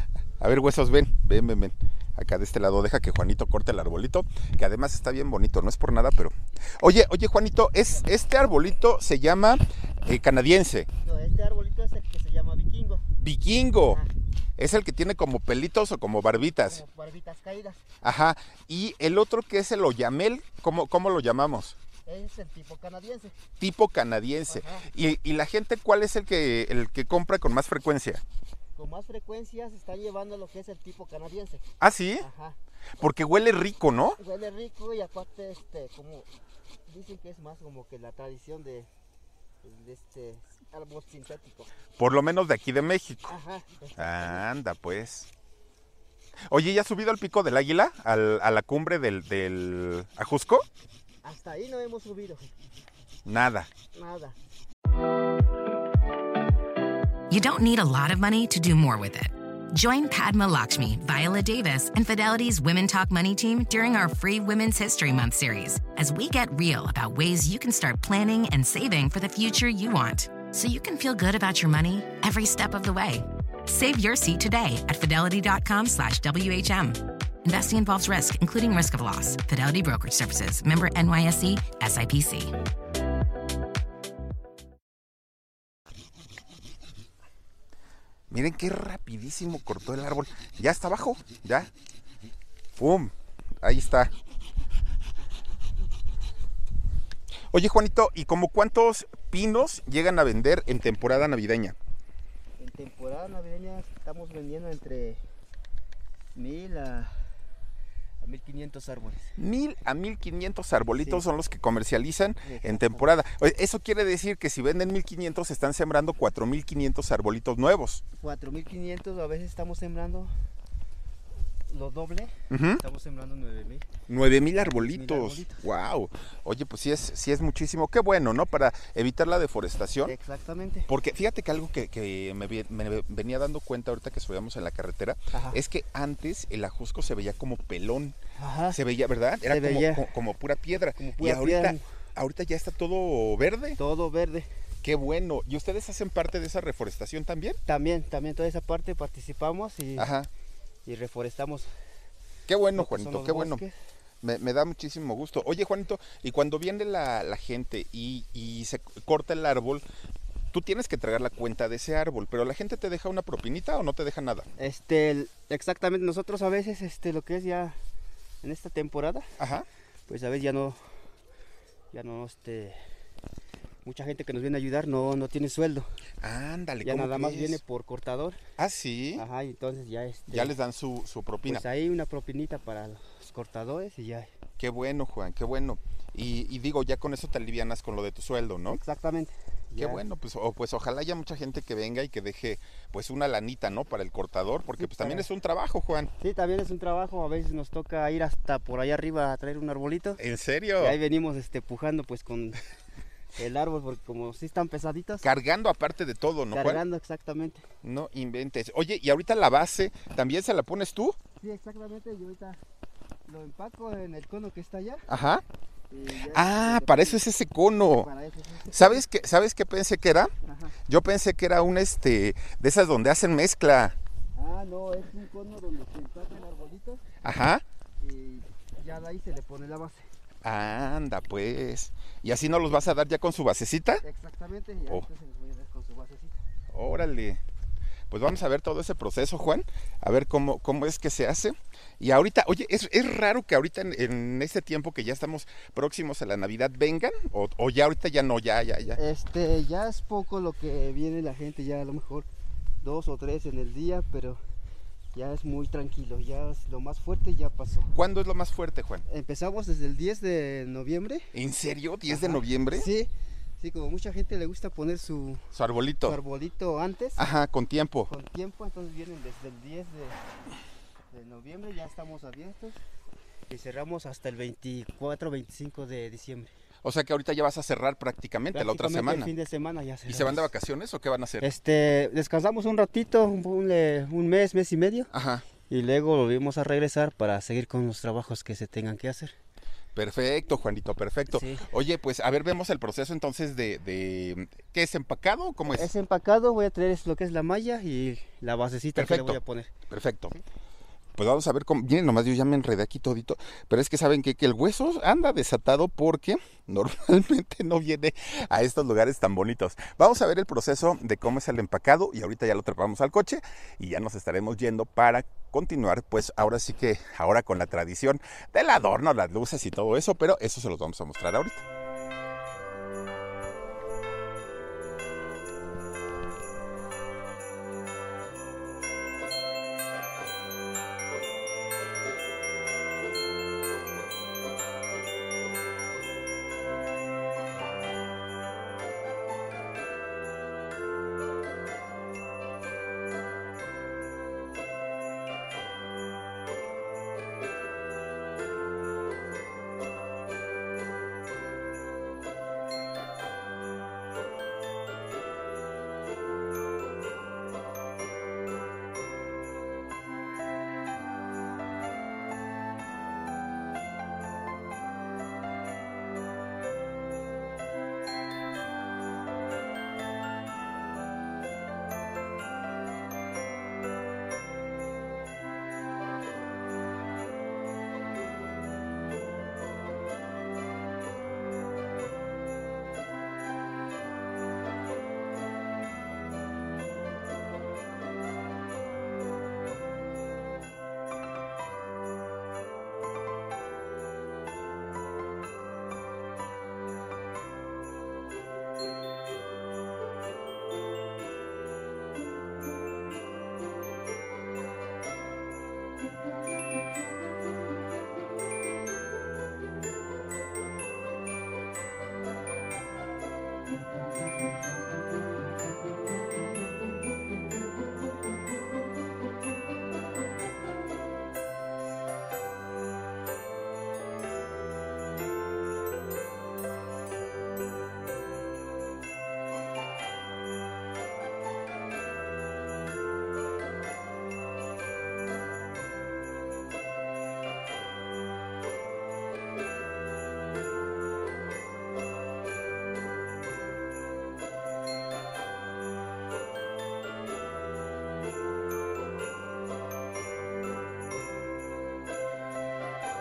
A ver, huesos, ven, ven, ven, ven. Acá de este lado, deja que Juanito corte el arbolito, que además está bien bonito, no es por nada, pero... Oye, oye, Juanito, es, este arbolito se llama eh, canadiense, No, este arbolito es el que se llama vikingo, vikingo. Ah. Es el que tiene como pelitos o como barbitas. como barbitas caídas. Ajá. Y el otro que es el oyamel, ¿cómo, cómo lo llamamos? Es el tipo canadiense. Tipo canadiense. Y, y la gente, ¿cuál es el que, el que compra con más frecuencia? Con más frecuencia se está llevando lo que es el tipo canadiense. Ah, sí, Ajá. porque huele rico, ¿no? Huele rico y aparte, este, como dicen que es más como que la tradición de, de este árbol sintético. Por lo menos de aquí de México. Ajá. Anda, pues. Oye, ¿ya has subido al pico del águila? Al- a la cumbre del, del Ajusco? Hasta ahí no hemos subido. Nada. Nada. You don't need a lot of money to do more with it. Join Padma Lakshmi, Viola Davis, and Fidelity's Women Talk Money team during our free Women's History Month series as we get real about ways you can start planning and saving for the future you want so you can feel good about your money every step of the way. Save your seat today at fidelity.com slash WHM. Investing involves risk, including risk of loss. Fidelity Brokerage Services. Member NYSE, SIPC. Miren qué rapidísimo cortó el árbol. Ya está abajo, ya. ¡Pum! Ahí está. Oye, Juanito, ¿y como cuántos pinos llegan a vender en temporada navideña? En temporada navideña estamos vendiendo entre mil a, a 1500 árboles. Mil a mil quinientos arbolitos Sí. son los que comercializan en temporada. Oye, Eso quiere decir que si venden mil quinientos están sembrando cuatro mil quinientos arbolitos nuevos. 4500, a veces estamos sembrando lo doble. Ujú. Estamos sembrando 9000. Nueve mil arbolitos. arbolitos. Wow. Oye, pues sí es, sí es muchísimo. Qué bueno, ¿no? Para evitar la deforestación. Exactamente. Porque fíjate que algo que, que me, venía dando cuenta ahorita que subíamos en la carretera Ajá. es que antes el ajusco se veía como pelón. Ajá. Se veía, ¿verdad? Era como, veía. como pura piedra. Como y ahorita, piedra. ahorita ya está todo verde. Todo verde. Qué bueno. ¿Y ustedes hacen parte de esa reforestación también? También, también toda esa parte participamos y, Ajá. Y reforestamos. Qué bueno, Juanito, qué bueno. Me, me da muchísimo gusto. Oye, Juanito, y cuando viene la, la gente y, y se corta el árbol, tú tienes que entregar la cuenta de ese árbol, pero la gente te deja una propinita o no te deja nada. Este, exactamente, nosotros a veces, este, lo que es ya en esta temporada, Ajá. pues a veces ya no, ya no, este, mucha gente que nos viene a ayudar no, no tiene sueldo. Ándale, Ya ¿cómo nada más viene por cortador. Ah, sí. Ajá, y entonces ya este, Ya les dan su, su propina. pues ahí una propinita para los cortadores y ya. Qué bueno, Juan, qué bueno. Y, y digo, ya con eso te alivianas con lo de tu sueldo, ¿no? Exactamente. Qué ya. bueno, pues, o, pues ojalá haya mucha gente que venga y que deje pues una lanita, ¿no? Para el cortador, porque Sí, pues también es un trabajo, Juan. Sí, también es un trabajo, a veces nos toca ir hasta por allá arriba a traer un arbolito. ¿En serio? Y ahí venimos este, pujando pues con el árbol, porque como sí están pesaditos, Cargando aparte de todo, ¿no, Juan? cargando exactamente. No inventes. Oye, y ahorita la base, ¿también se la pones tú? Sí, exactamente, yo ahorita lo empaco en el cono que está allá. Ajá. y Ah, para eso es ese cono. ¿Sabes qué, ¿Sabes qué pensé que era? Ajá. Yo pensé que era un este de esas donde hacen mezcla. Ah, no, es un cono donde se empaca el arbolito Ajá. y ya de ahí se le pone la base. Anda, pues. ¿Y así no los vas a dar ya con su basecita? Exactamente, y Oh. se los voy a dar con su basecita. Órale. Pues vamos a ver todo ese proceso, Juan. A ver cómo, cómo es que se hace. Y ahorita, oye, es, es raro que ahorita en, en este tiempo que ya estamos próximos a la Navidad vengan. O, o ya ahorita ya no, ya, ya, ya. Este, ya es poco lo que viene la gente, ya a lo mejor dos o tres en el día, pero ya es muy tranquilo, ya es lo más fuerte ya pasó. ¿Cuándo es lo más fuerte, Juan? Empezamos desde el 10 de noviembre. ¿En serio? ¿10 de noviembre? Sí, sí, como mucha gente le gusta poner su, Su arbolito. su arbolito antes, Ajá, con tiempo. con tiempo, entonces vienen desde el 10 de, de noviembre, ya estamos abiertos y cerramos hasta el 24, 25 de diciembre. O sea que ahorita ya vas a cerrar prácticamente, la otra semana. El fin de semana ya ¿Y se van cerramos. de vacaciones o qué van a hacer? Este, descansamos un ratito, un, mes, mes y medio, Ajá. y luego volvimos a regresar para seguir con los trabajos que se tengan que hacer. Perfecto, Juanito, perfecto. Sí. Oye, pues a ver, vemos el proceso entonces de, de ¿qué es empacado? o ¿Cómo es? Es empacado, voy a traer lo que es la malla y la basecita que le voy a poner. Perfecto. Pues vamos a ver cómo. Miren, nomás yo ya me enredé aquí todito. Pero es que saben que, que el hueso anda desatado porque normalmente no viene a estos lugares tan bonitos. Vamos a ver el proceso de cómo es el empacado y ahorita ya lo trepamos al coche y ya nos estaremos yendo para continuar, pues ahora sí que, ahora con la tradición del adorno, las luces y todo eso, pero eso se los vamos a mostrar ahorita.